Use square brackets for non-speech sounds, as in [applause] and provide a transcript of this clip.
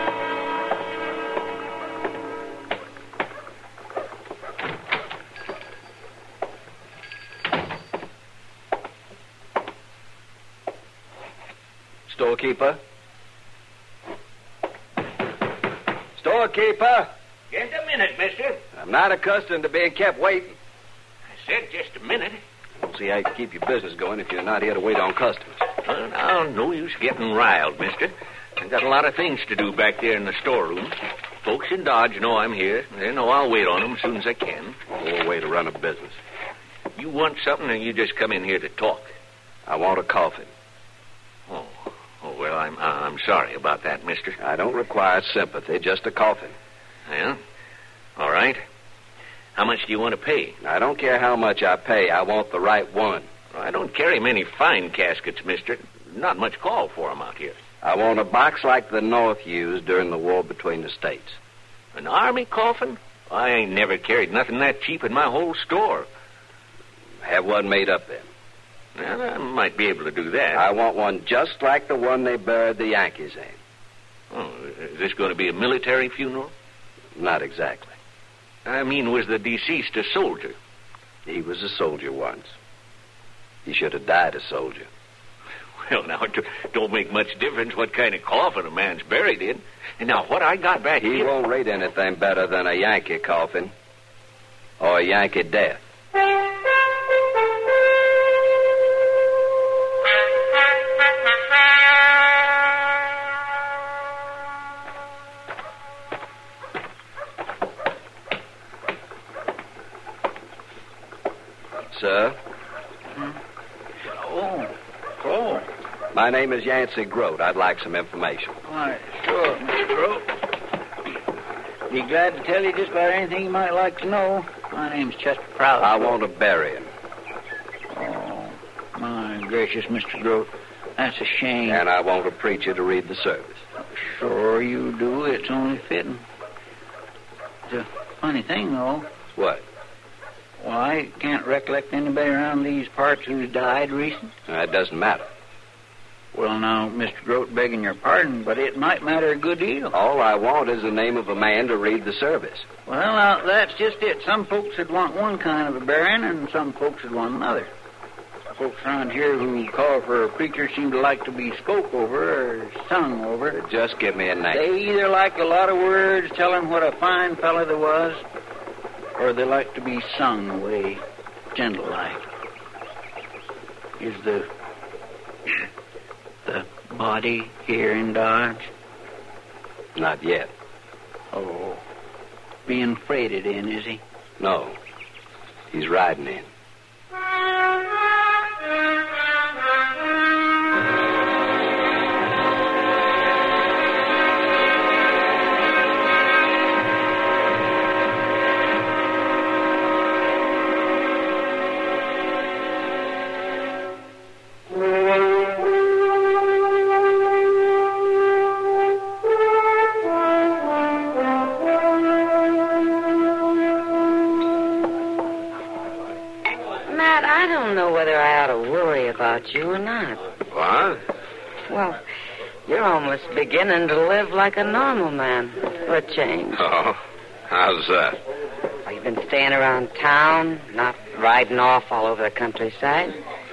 Storekeeper? Storekeeper? Just a minute, mister. I'm not accustomed to being kept waiting. I said just a minute. Don't see how you can keep your business going if you're not here to wait on customers. Well, now, no use getting riled, mister. I got a lot of things to do back there in the storeroom. Folks in Dodge know I'm here. They know I'll wait on 'em as soon as I can. Poor way to run a business. You want something, or you just come in here to talk? I want a coffin. Oh, oh well, I'm I'm sorry about that, mister. I don't require sympathy, just a coffin. Well, all right. How much do you want to pay? I don't care how much I pay, I want the right one. I don't carry many fine caskets, mister. Not much call for 'em out here. I want a box like the North used during the war between the states. An army coffin? I ain't never carried nothing that cheap in my whole store. Have one made up then. Well, I might be able to do that. I want one just like the one they buried the Yankees in. Oh, is this going to be a military funeral? Not exactly. I mean, was the deceased a soldier? [laughs] He was a soldier once. He should have died a soldier. Well, now, it don't make much difference what kind of coffin a man's buried in. And now, what I got back He here... won't rate anything better than a Yankee coffin or a Yankee death. Sir, Oh, oh, my name is Yancey Grote. I'd like some information. why, sure, Mr. Crow. Be glad to tell you just about anything you might like to know. My name's Chester Prowse. I want to bury him, Oh, my gracious, Mr. Grote. That's a shame. and I want a preacher to read the service. Sure you do. It's only fitting. It's a funny thing, though. What? Well, I can't recollect anybody around these parts who's died recent. Uh, It doesn't matter. Well, now, Mr. Grote, begging your pardon, but it might matter a good deal. All I want is the name of a man to read the service. Well, now, that's just it. Some folks would want one kind of a bearing, and some folks would want another. Folks around here who call for a preacher seem to like to be spoke over or sung over. Just give me a name. They either like a lot of words, tell him what a fine fellow they was, or they like to be sung away, gentle like. Is the the body here in Dodge? Not yet. Oh, being freighted in, is he? No. He's riding in. Matt, I don't know whether I ought to worry about you or not. What? [laughs] Well, you're almost beginning to live like a normal man for a change. Oh, how's that? Well, You've been staying around town, not riding off all over the countryside.